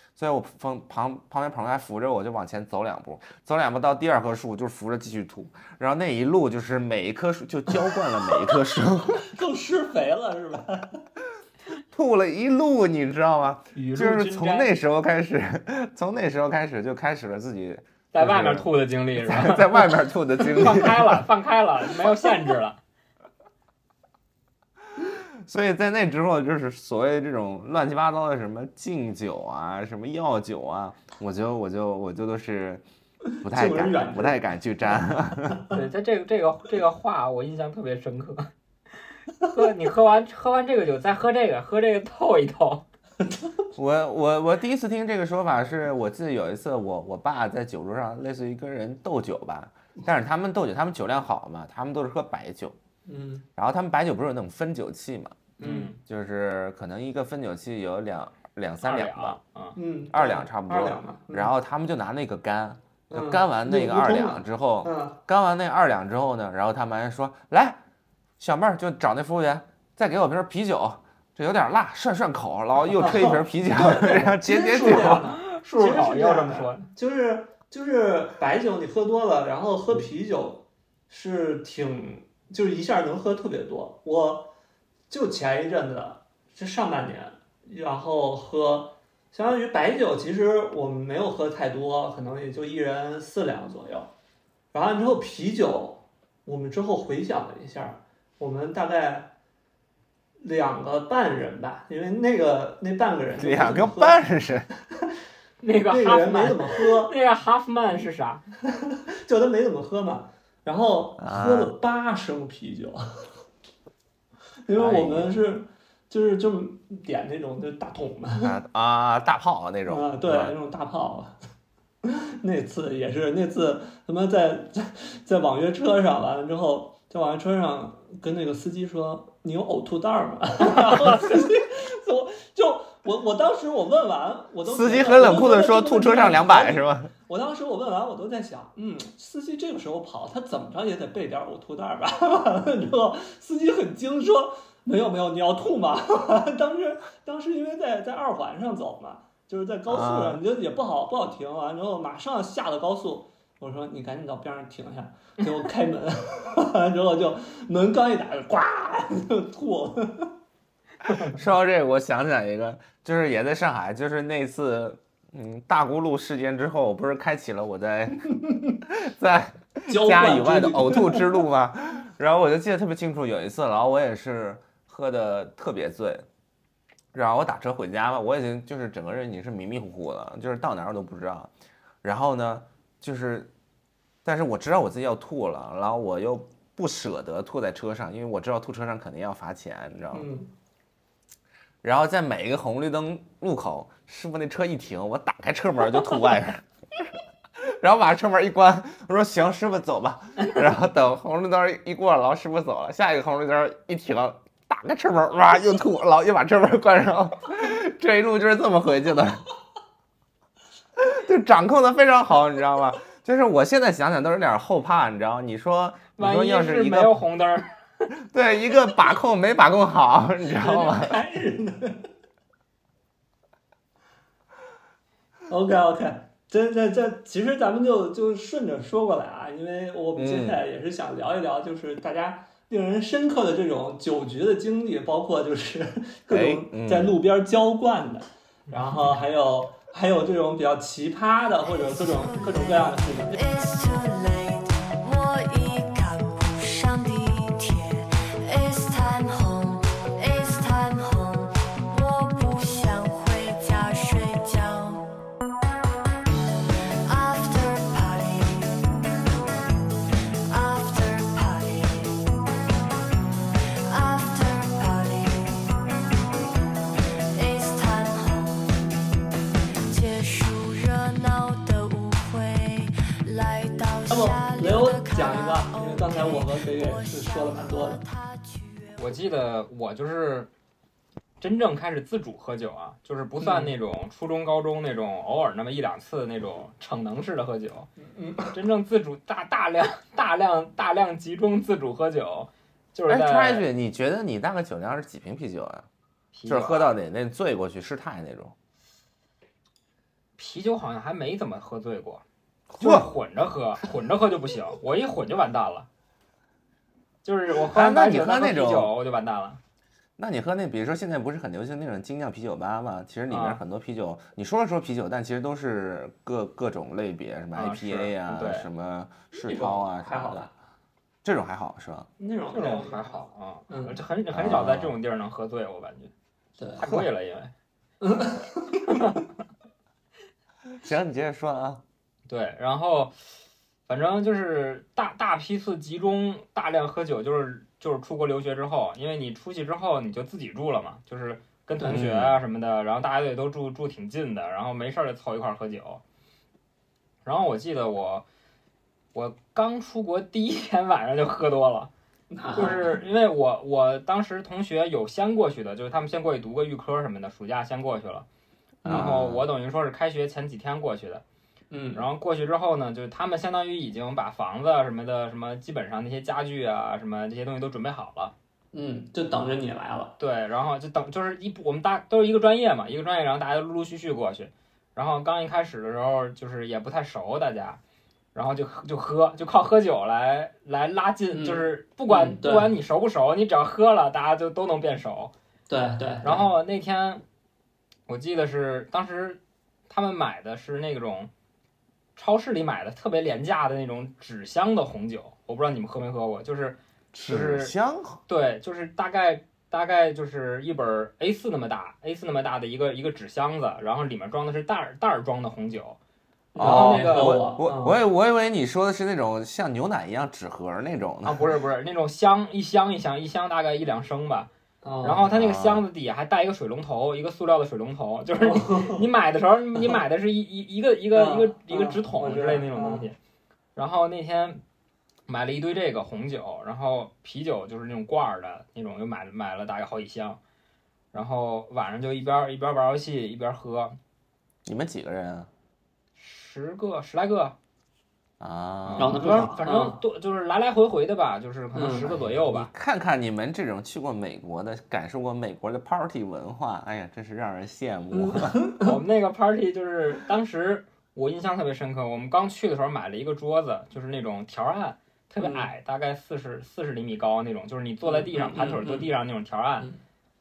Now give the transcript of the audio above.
所以我旁旁旁边朋友还扶着我就往前走两步，走两步到第二棵树就是扶着继续吐，然后那一路就是每一棵树就浇灌了每一棵树， 更施肥了是吧？吐了一路你知道吗？雨露就是均从沾那时候开始，从那时候开始就开始了自己在外面吐的经历是吧？ 在外面吐的经历。放开了， 放开了，没有限制了。所以在那之后，就是所谓这种乱七八糟的什么敬酒啊、什么药酒啊，我就我就我就都是不太敬而远敢之不太敢去沾。 对，他这个这个这个话我印象特别深刻。 喝你喝完喝完这个酒，再喝这个，喝这个透一透。我我我第一次听这个说法是，我记得有一次我我爸在酒桌上类似于跟人斗酒吧，但是他们斗酒，他们酒量好嘛，他们都是喝白酒，嗯然后他们白酒不是有那种分酒器嘛，嗯就是可能一个分酒器有两两三二两两吧，啊，嗯，二两差不多二两吧。嗯然后他们就拿那个干，就嗯干完那那个不二中两了之后，嗯，干完那二两之后呢，然后他们还说来，小妹儿就找那服务员再给我瓶啤酒，这有点辣，涮涮口，然后又吹一瓶啤 酒，然后解真解是酒这。样的 漱漱其实口是又这这样么的说。就是就是白酒你喝多了，然后喝啤酒是挺就是一下能喝特别多。我就前一阵子是上半年，然后喝相当于白酒，其实我们没有喝太多，可能也就一人四两左右。然后之后啤酒，我们之后回想了一下，我们大概。两个半人吧，因为那个那半个人就不两怎个么喝半是，那个 那哈个夫人没曼怎，么喝，那个哈夫曼是啥？ 就他没怎么喝嘛，然后喝啊了八升啤 酒，因为我哎们是就是就点那种就是大桶的啊啊大炮那种啊，对，是吧那种大炮。啊 那次也是，那次他妈在 在在网约车上完了之后，在网约车上跟那个司机说：“你有呕吐袋儿吗？” 然后司机我就我我当时我问完，我都司觉机得很冷酷的说我都觉吐得车上两这个百是吧？我当时我问完，我都在想，嗯，司机这个时候跑，他怎么着也得备点呕吐袋儿吧？ 完了之后，司机很惊说：“没有没有，你要吐吗？” 当时当时因为在在二环上走嘛，就是在高速啊上，你就也不好不好停。完了之后，马上下了高速，我说你赶紧到边上停一下，给我开门。 完了之后就门刚一打，呱 就吐了。 说到这个，我想起来一个，就是也在上海，就是那次嗯大沽路事件之后，不是开启了 我在在交家换以外之的旅呕吐之路吗？ 然后我就记得特别清楚，有一次，然后我也是喝的特别醉，然后我打车回家嘛，我已经就是整个人已经是迷迷糊糊了，就是到哪儿我都不知道。然后呢，就是，但是我知道我自己要吐了，然后我又不舍得吐在车上，因为我知道吐车上肯定要罚钱，你知道吗？嗯，然后在每一个红绿灯路口，师傅那车一停，我打开车门就吐外边儿， 然后把车门一关，我说行，师傅走吧。然后等红绿灯一过，然后师傅走了，下一个红绿灯一停，大那车门哇又吐，老又把车门关上， 这一路就是这么回去的， 就掌控的非常好，你知道吗？就是我现在想想都有点后怕，你知道？你说你说万一要是一没个有红灯儿，对一个把控没把控好，你知道吗？看人呢。OK OK，这这这，其实咱们就就顺着说过来啊，因为我们接下来也是想聊一聊，就是大家令人深刻的这种酒局的经历，包括就是各哎种嗯在路边浇灌的，然后还有还有这种比较奇葩的或者各种各种各样的事情。 It's too late，我已赶不上地铁。It's time home，It's time home，我不想回家睡觉。After party，After party，After party，It's time home。结束热闹的舞会，来到要不下雷欧流的啊讲一个，因为刚才我我和北野是说了蛮多的。我记得我就是真正开始自主喝酒啊，就是不算嗯那种初中、高中那种偶尔那么一两次那种逞能式的喝酒，嗯，真正自主大大量大量大量集中自主喝酒，就是哎，插一在句，你觉得你大概酒量是几瓶啤酒啊？啤就酒是啊喝到得那醉过去失态那种。啤酒好像还没怎么喝醉过，就是嚯，混着喝，混着喝就不行，我一混就完蛋了。就是我喝啊完那白你酒喝再喝那啤种酒，我就完蛋了。那你喝那，比如说现在不是很流行那种精酿啤酒吧吗？其实里啊面很多啤酒，你说是说啤酒，但其实都是各各种类别，什么啊是 IPA 啊，对什么世这涛种啊，还好什么的吧，这种还好是吧？那种这种还好啊，嗯这很很少在这种地儿能喝醉，我感觉对，太贵了，因为行，你接着说啊。对，然后反正就是大大批次集中大量喝酒，就是就是出国留学之后，因为你出去之后你就自己住了嘛，就是跟同学啊什么的，然后大家也都住住挺近的，然后没事儿就凑一块儿喝酒。然后我记得我我刚出国第一天晚上就喝多了，啊就是因为我我当时同学有先过去的，就是他们先过去读个预科什么的，暑假先过去了，然后我等于说是开学前几天过去的。啊嗯，然后过去之后呢，就是他们相当于已经把房子啊什么的，什么基本上那些家具啊，什么这些东西都准备好了。嗯，就等着你来了。对，然后就等就是一我们大都是一个专业嘛，一个专业，然后大家陆陆续续过去。然后刚一开始的时候，就是也不太熟大家，然后就喝就喝，就靠喝酒来来拉近，嗯就是不管、嗯对不管你熟不熟，你只要喝了，大家就都能变熟。对对，然后那天我记得是当时他们买的是那种超市里买的特别廉价的那种纸箱的红酒，我不知道你们喝没喝过，就是就是纸箱对，就是大概大概就是一本 A 4那么大 A 4那么大的一个一个纸箱子，然后里面装的是袋儿袋儿装的红酒，然后哦那，个我嗯我我以我以为你说的是那种像牛奶一样纸盒那种啊呢。不是不是那种箱一箱一箱一箱大概一两升吧，然然后它那个箱子底下还带一个水龙头，一个塑料的水龙头，就是你你 买的时候，你买的是一一一个一个哦嗯一个一个嗯纸我筒知之类道那种嗯东西。然后那天买了一堆这个红酒，然后啤酒就是那种罐儿的那种，又买买了大概好几箱。然后晚上就一边一边玩游戏一边喝，你们几个人啊？十个十来个，啊，然后呢不反少正反正嗯多就是来来回回的吧，就是可能嗯十个左右吧。看看你们这种去过美国的，感受过美国的 party 文化，哎呀，真是让人羡慕。嗯 我们那个 party 就是当时我印象特别深刻，我们刚去的时候买了一个桌子，就是那种条案，特别嗯矮，大概四十四十厘米高那种，就是你坐在地嗯上嗯盘腿嗯坐地上那种条案嗯，